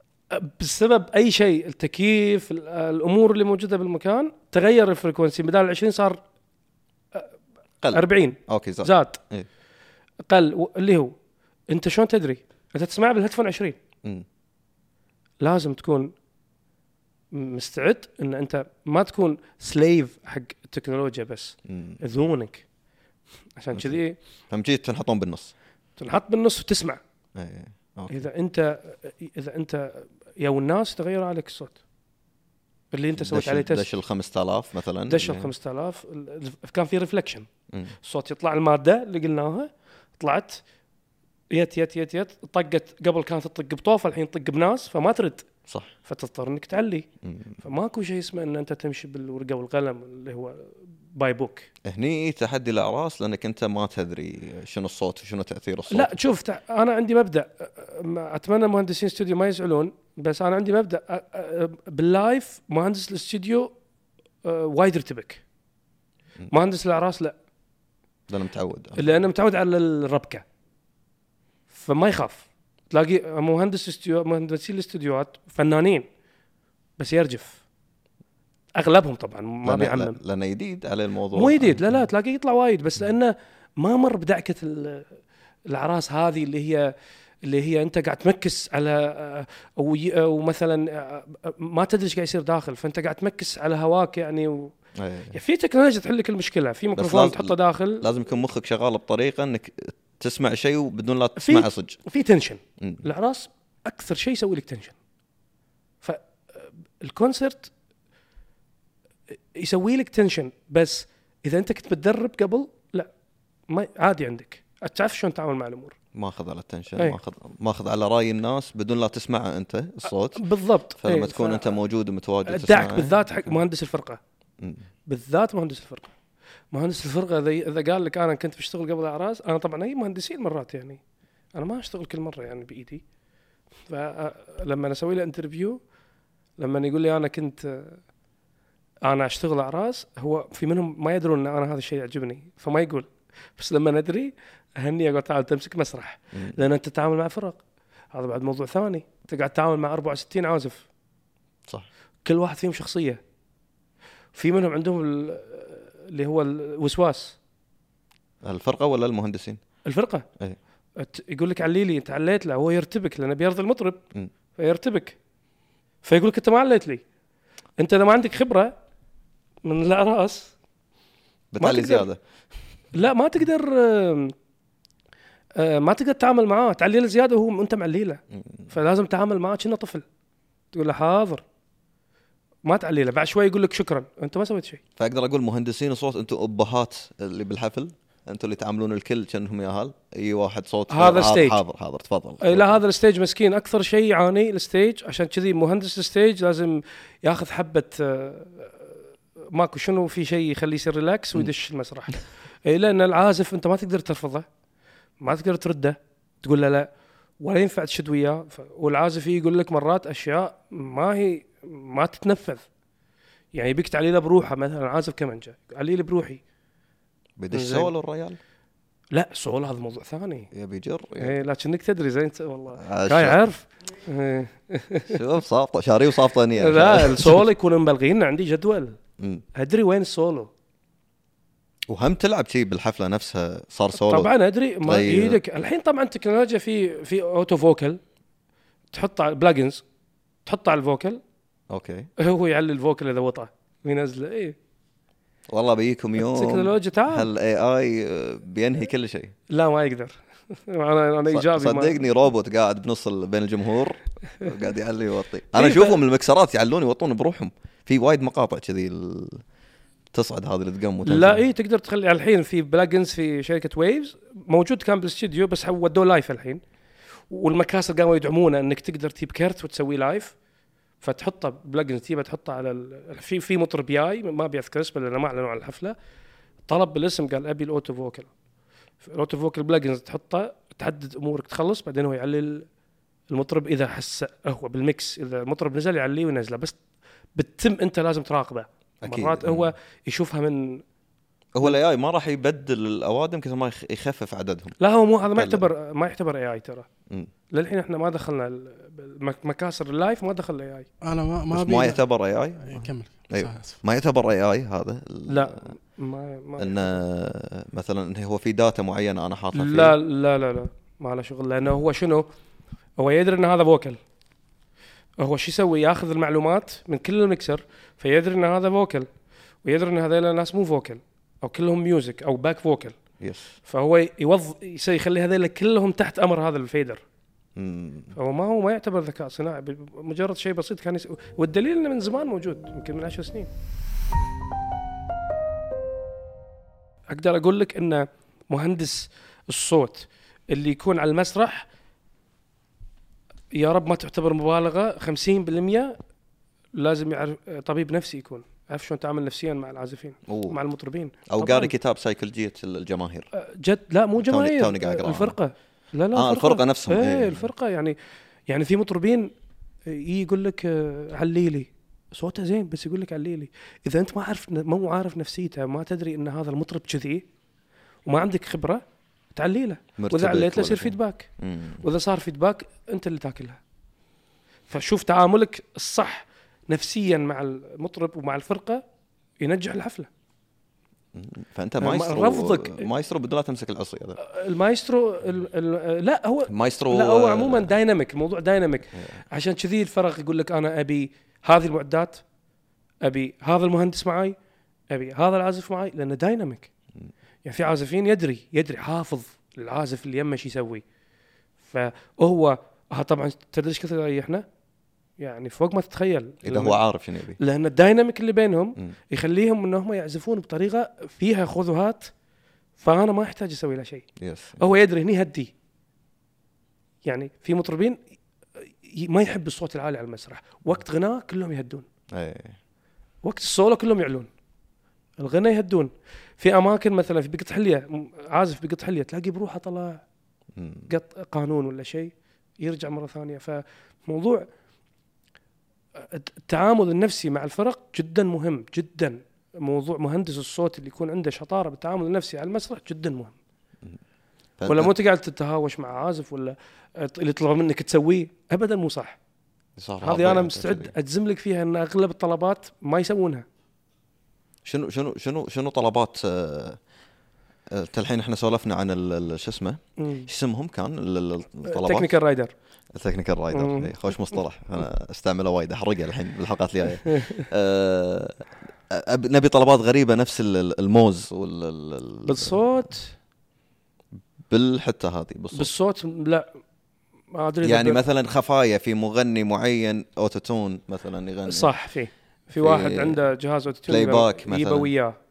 بسبب اي شيء التكييف ال- الامور اللي موجوده بالمكان تغير الفريكونسي بدال 20 صار قل 40 اوكي زاد زاد إيه. قل و- اللي هو انت شلون تدري؟ انت تسمع بالهيدفون 20 مم. لازم تكون مستعد ان انت ما تكون سليف حق التكنولوجيا بس مم. اذونك عشان كذي فهم جيت تنحطون بالنص تنحط بالنص وتسمع إيه. أوكي. اذا انت اذا انت يا الناس تغير عليك الصوت اللي انت سويت دش- عليه دش تست ال 5000 مثلا دش ال يعني. 5000 ال- ال- كان في ريفلكشن مم. الصوت يطلع الماده اللي قلناها طلعت يت يت يت يت طقت قبل كانت تطق بطوفه الحين تطق بناس فما ترد صح فتضطر انك تعلي مم. فماكو شيء اسمه ان انت تمشي بالورقه والقلم اللي هو باي بوك هني تحدي الاعراس لانك انت ما تدري شنو الصوت وشنو تاثير الصوت لا شوف تع- انا عندي مبدا أ- أ- ما- اتمنى مهندسين استوديو ما يزعلون بس انا عندي مبدا أ- أ- باللايف مهندس الاستوديو أه، وايد ارتبك مهندس الاعراس لا انا متعود لانه متعود على الربكه فما يخاف تلاقي مهندس استوديو مهندسين الاستوديوهات فنانين بس يرجف اغلبهم طبعا ما لأن- بيعمم لانه جديد على الموضوع مو جديد لا لا تلاقيه يطلع وايد بس لانه ما مر بدعكه ال- الاعراس هذه اللي هي اللي هي انت قاعد تمكس على آه، وي- آه، ومثلا آه، آه، ما تدري ايش قاعد يصير داخل فانت قاعد تمكس على هواك يعني و... إيه. يعني في تكنولوجيا تحل لك المشكله في ميكروفون لازم- تحطه داخل لازم يكون مخك شغال بطريقه انك تسمع شيء بدون لا في- تسمع صج في تنشن مم. الاعراس اكثر شيء يسوي لك آه، تنشن فالكونسرت يسوي لك تنشن بس اذا انت كنت متدرب قبل لا ما عادي عندك تعرف شلون تتعامل مع الامور ماخذ على التنشن إيه. ماخذ ماخذ على راي الناس بدون لا تسمعه انت الصوت بالضبط فلما إيه، تكون إيه. ف- انت موجود ومتواجد دعك تسمعه. بالذات حق مهندس الفرقه مم. بالذات مهندس الفرقه مهندس الفرقه اذا اذا قال لك انا كنت بشتغل قبل اعراس انا طبعا اي مهندسين مرات يعني انا ما اشتغل كل مره يعني بايدي فلما اسوي له انترفيو لما يقول لي انا كنت آه، انا اشتغل اعراس هو في منهم ما يدرون ان انا هذا الشيء يعجبني فما يقول بس لما ندري اهني اقول تعال تمسك مسرح مم. لان انت تتعامل مع فرق هذا بعد موضوع ثاني انت قاعد تتعامل مع 64 عازف صح كل واحد فيهم شخصيه في منهم عندهم ال- اللي هو الوسواس الفرقه ولا المهندسين؟ الفرقه أي. أت- يقول لك علي لي انت عليت له هو يرتبك لانه بيرضي المطرب م. فيرتبك فيقول لك انت ما عليت لي انت اذا ما عندك خبره من الاعراس بتعلي تقدر. زياده لا ما تقدر آم، آه، ما تقدر تتعامل معاه تعليله زياده وهو انت معليله مم. فلازم تتعامل معاه كأنه طفل تقول له حاضر ما تعليله بعد شوي يقول لك شكرا انت ما سويت شيء فاقدر اقول مهندسين الصوت انتم ابهات اللي بالحفل انتم اللي تعاملون الكل كانهم ياهل اي واحد صوت هذا stage. حاضر حاضر تفضل أي لا هذا الستيج مسكين اكثر شيء يعاني الستيج عشان كذي مهندس الستيج لازم ياخذ حبه آه، ماكو شنو في شيء يخليه يصير ريلاكس ويدش المسرح اي لان العازف انت ما تقدر ترفضه ما تقدر ترده تقول له لا ولا ينفع تشد وياه ف- والعازف يقول لك مرات اشياء ما هي ما تتنفذ يعني يبيك تعليله بروحه مثلا عازف كمانجا عليلي بروحي بدش زين. سولو الريال لا سؤال هذا موضوع ثاني يبي يجر ايه لكنك تدري زين أنت والله إيه. آه، كاي شو- عارف إيه. شوف صافطه شاري وصافطه نيه لا السولو يكون مبلغين عندي جدول مم. ادري وين السولو وهم تلعب شيء بالحفله نفسها صار سولو طبعا ادري ما طيب. يدك الحين طبعا التكنولوجيا في في اوتو فوكل تحط على بلاجنز تحط على الفوكل اوكي هو يعلي الفوكل اذا وطى وينزله اي والله بيجيكم يوم التكنولوجيا تعال هالاي اي آه، بينهي كل شيء لا ما يقدر انا انا ص- ايجابي ما- صدقني روبوت قاعد بنص ال- بين الجمهور قاعد يعلي يوطي إيه، انا ف- اشوفهم المكسرات يعلون يوطون بروحهم في وايد مقاطع كذي ال- تصعد هذه اللي تقم وتنزل. لا إيه. اي تقدر تخلي الحين في بلاجنز في شركه ويفز موجود كان بالاستديو بس حو- ودوه لايف الحين والمكاسر قاموا يدعمونه انك تقدر تجيب كرت وتسويه لايف فتحطه بلاجنز تجيبه تحطه على ال... في في مطرب جاي ما ابي اذكر اسمه لانه ما اعلنوا عن الحفله طلب بالاسم قال ابي الاوتو فوكل الاوتو فوكل بلاجنز تحطه تحدد امورك تخلص بعدين هو يعلي ال- المطرب اذا حس هو بالميكس اذا المطرب نزل يعليه وينزله بس بتتم انت لازم تراقبه أكيد. مرات هو يشوفها من هو الاي اي ما راح يبدل الاوادم كثر ما يخ- يخفف عددهم لا هو مو هذا ما لا. يعتبر ما يعتبر اي اي ترى مم. للحين احنا ما دخلنا ال- بالمك- مكاسر اللايف ما دخل الاي اي انا ما ما بس أبي- ما يعتبر اي اي إيه، كمل أيوة. آسف. ما يعتبر اي اي هذا ال- لا ما, ما انه مثلا إنه هو في داتا معينه انا حاطها فيه. لا لا لا لا ما له شغل لانه هو شنو؟ هو يدري ان هذا فوكل هو شو يسوي؟ ياخذ المعلومات من كل المكسر فيدري ان هذا فوكل ويدري ان هذول الناس مو فوكل او كلهم ميوزك او باك فوكل يس فهو يوظ يسوي يخلي هذول كلهم تحت امر هذا الفيدر مم. هو ما هو ما يعتبر ذكاء صناعي ب- مجرد شيء بسيط كان يس... والدليل انه من زمان موجود يمكن من عشر سنين اقدر اقول لك ان مهندس الصوت اللي يكون على المسرح يا رب ما تعتبر مبالغه 50% لازم يعرف طبيب نفسي يكون عارف شلون تعامل نفسيا مع العازفين أوه. مع المطربين او طبعاً. قاري كتاب سيكولوجيه الجماهير جد لا مو توني- جماهير توني قاعد أقرأ عنه. الفرقه لا لا آه، الفرقة نفسهم، ايه إيه. الفرقه يعني يعني في مطربين يجي يقول لك آه، عليلي صوته زين بس يقول لك عليلي اذا انت ما عارف مو عارف نفسيته ما تدري ان هذا المطرب كذي وما عندك خبره تعليله مرتبك واذا عليت له ولا يصير شيء. فيدباك مم. واذا صار فيدباك انت اللي تاكلها فشوف تعاملك الصح نفسيا مع المطرب ومع الفرقه ينجح الحفله فانت مايسترو رفضك- مايسترو بدون لا تمسك العصي هذا المايسترو ال ال لا هو مايسترو لا هو آه، عموما دايناميك الموضوع دايناميك عشان كذي الفرق يقول لك انا ابي هذه المعدات ابي هذا المهندس معاي ابي هذا العازف معاي لانه دايناميك يعني في عازفين يدري يدري حافظ العازف اللي يمه شو يسوي فهو ها طبعا تدري ايش كثر يريحنا؟ يعني فوق ما تتخيل اذا هو عارف شنو يبي لان الدايناميك اللي بينهم مم. يخليهم انهم يعزفون بطريقه فيها خذوهات فانا ما احتاج اسوي له شيء يس هو يدري هني هدي يعني في مطربين ي- ما يحب الصوت العالي على المسرح وقت غناه كلهم يهدون إيه. وقت السولو كلهم يعلون الغنى يهدون في اماكن مثلا في بقط حليه م- عازف بقط حليه تلاقي بروحه طلع مم. قط قانون ولا شيء يرجع مره ثانيه فموضوع الت- التعامل النفسي مع الفرق جدا مهم جدا موضوع مهندس الصوت اللي يكون عنده شطاره بالتعامل النفسي على المسرح جدا مهم فأنت- ولا مو انت قاعد تتهاوش مع عازف ولا ت- اللي طلب منك تسويه ابدا مو صح صار يعني. هذه انا عاطل. مستعد اجزم لك فيها ان اغلب الطلبات ما يسوونها شنو شنو شنو شنو طلبات آه، آه، الحين احنا سولفنا عن ال- ال- شو اسمه شو اسمهم كان ال- ال- الطلبات تكنيكال رايدر التكنيكال مم. رايدر إي، خوش مصطلح انا استعمله وايد احرقه الحين بالحلقات الجايه آه، أب- نبي طلبات غريبه نفس ال- ال- الموز وال ال- ال- بالصوت بالحته هذه بالصوت بالصوت لا ما ادري إذا يعني ب- مثلا خفايا في مغني معين اوتوتون مثلا يغني صح في في واحد عنده جهاز اوتوتيون بلاي باك يبا- يبا مثلاً. وياه